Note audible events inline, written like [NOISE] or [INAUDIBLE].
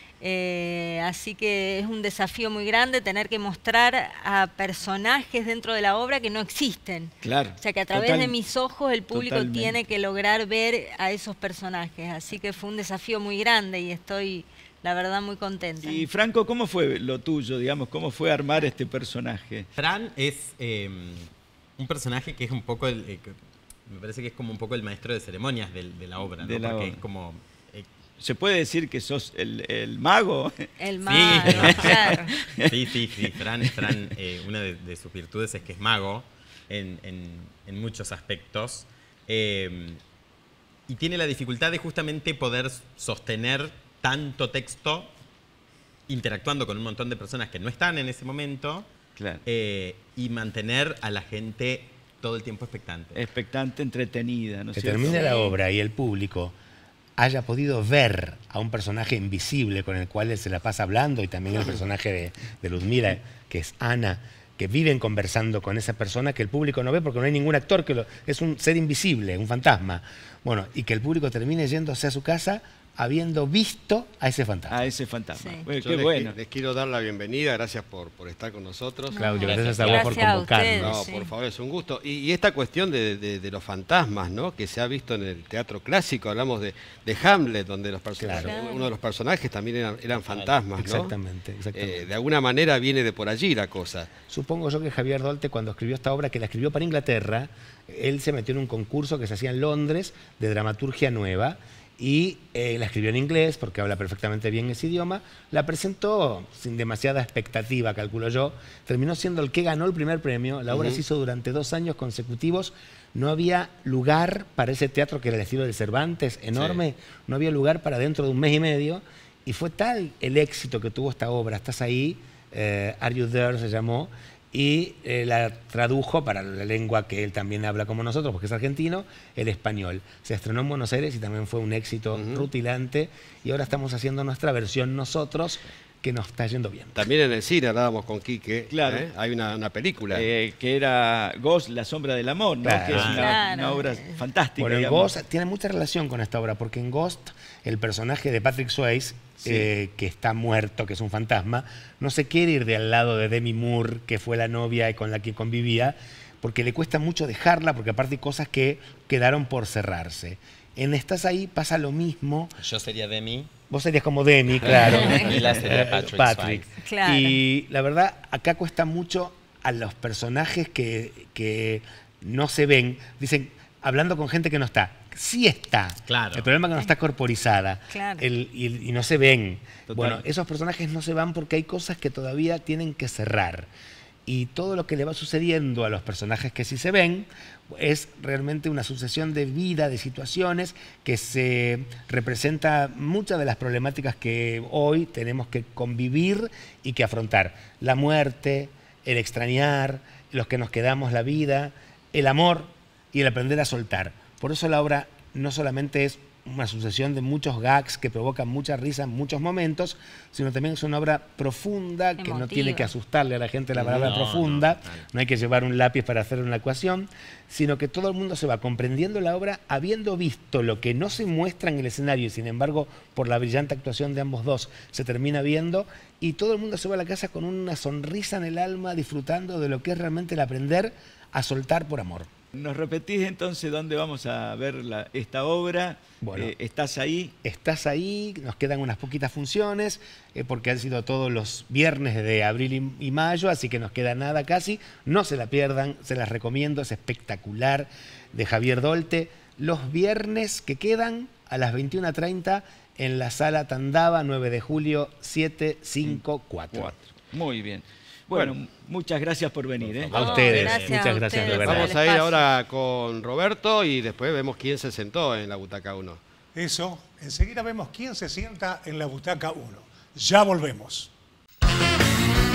Eh, así que es un desafío muy grande tener que mostrar a personajes dentro de la obra que no existen. Claro. O sea que a través de mis ojos el público tiene que lograr ver a esos personajes. Así que fue un desafío muy grande y estoy, la verdad, muy contenta. Y Franco, ¿cómo fue lo tuyo, digamos? ¿Cómo fue armar este personaje? Fran es... Em, un personaje que es un poco el, eh, me parece que es como un poco el maestro de ceremonias de, la obra, ¿no? Porque es como eh, ¿Se puede decir que sos el, mago? El mago, sí. claro. [LAUGHS] Sí, sí, sí. Fran, Fran eh, una de, sus virtudes es que es mago en, muchos aspectos. y tiene la dificultad de justamente poder sostener tanto texto interactuando con un montón de personas que no están en ese momento eh, y mantener a la gente todo el tiempo expectante. Expectante, entretenida. ¿no que termine la obra y el público haya podido ver a un personaje invisible con el cual él se la pasa hablando y también el personaje de, de Ludmila, que es Ana, que viven conversando con esa persona que el público no ve porque no hay ningún actor, que lo, es un ser invisible, un fantasma. Bueno, y que el público termine yéndose a su casa habiendo visto a ese fantasma. A ese fantasma. qué les, bueno. Les quiero dar la bienvenida, gracias por, por estar con nosotros. Claudio, gracias, a vos por convocarnos. no, por favor, es un gusto. Y, esta cuestión de, los fantasmas, ¿no? Que se ha visto en el teatro clásico, hablamos de, Hamlet, donde los personajes, uno de los personajes también eran, fantasmas, Exactamente, exactamente. Eh, de alguna manera viene de por allí la cosa. Supongo yo que Javier Dolte, cuando escribió esta obra, que la escribió para Inglaterra, él se metió en un concurso que se hacía en Londres de dramaturgia nueva y eh, la escribió en inglés porque habla perfectamente bien ese idioma, la presentó sin demasiada expectativa, calculo yo, terminó siendo el que ganó el primer premio, la obra se hizo durante dos años consecutivos, no había lugar para ese teatro que era el estilo de Cervantes, enorme, no había lugar para dentro de un mes y medio, y fue tal el éxito que tuvo esta obra, estás ahí, eh, Are You There se llamó, y eh, la tradujo para la lengua que él también habla como nosotros, porque es argentino, el español. Se estrenó en Buenos Aires y también fue un éxito rutilante y ahora estamos haciendo nuestra versión nosotros que nos está yendo bien. También en el cine hablábamos con Quique, claro. ¿eh? hay una, película. Eh, que era Ghost, La sombra del amor, ¿no? que es una, obra fantástica. Bueno, Ghost tiene mucha relación con esta obra, porque en Ghost el personaje de Patrick Swayze eh, que está muerto, que es un fantasma, no se quiere ir de al lado de Demi Moore, que fue la novia con la que convivía, porque le cuesta mucho dejarla, porque aparte hay cosas que quedaron por cerrarse. En Estás ahí pasa lo mismo. Yo sería Demi. Vos serías como Demi, claro. [LAUGHS] y la sería Patrick. Patrick. Y la verdad, acá cuesta mucho a los personajes que, que no se ven. Dicen, hablando con gente que no está sí está. Claro. El problema es que no está corporizada y, no se ven. Bueno, esos personajes no se van porque hay cosas que todavía tienen que cerrar. Y todo lo que le va sucediendo a los personajes que sí se ven es realmente una sucesión de vida, de situaciones que se representa muchas de las problemáticas que hoy tenemos que convivir y que afrontar. La muerte, el extrañar, los que nos quedamos la vida, el amor y el aprender a soltar. Por eso la obra no solamente es una sucesión de muchos gags que provocan mucha risa en muchos momentos, sino también es una obra profunda que no tiene que asustarle a la gente la palabra profunda, no, hay que llevar un lápiz para hacer una ecuación, sino que todo el mundo se va comprendiendo la obra habiendo visto lo que no se muestra en el escenario y sin embargo por la brillante actuación de ambos dos se termina viendo y todo el mundo se va a la casa con una sonrisa en el alma disfrutando de lo que es realmente el aprender a soltar por amor. ¿Nos repetís entonces dónde vamos a ver esta obra? Bueno, eh, ¿Estás ahí? Estás ahí, nos quedan unas poquitas funciones, eh, porque han sido todos los viernes de abril y, mayo, así que nos queda nada casi. No se la pierdan, se las recomiendo, es espectacular, de Javier Dolte. Los viernes que quedan a las 21.30 en la sala Tandava, 9 de julio, 754. Muy bien. Bueno, muchas gracias por venir. ¿eh? A ustedes, muchas gracias de verdad. Vamos a ir ahora con Roberto y después vemos quién se sentó en la butaca 1. Eso, enseguida vemos quién se sienta en la butaca 1. Ya volvemos.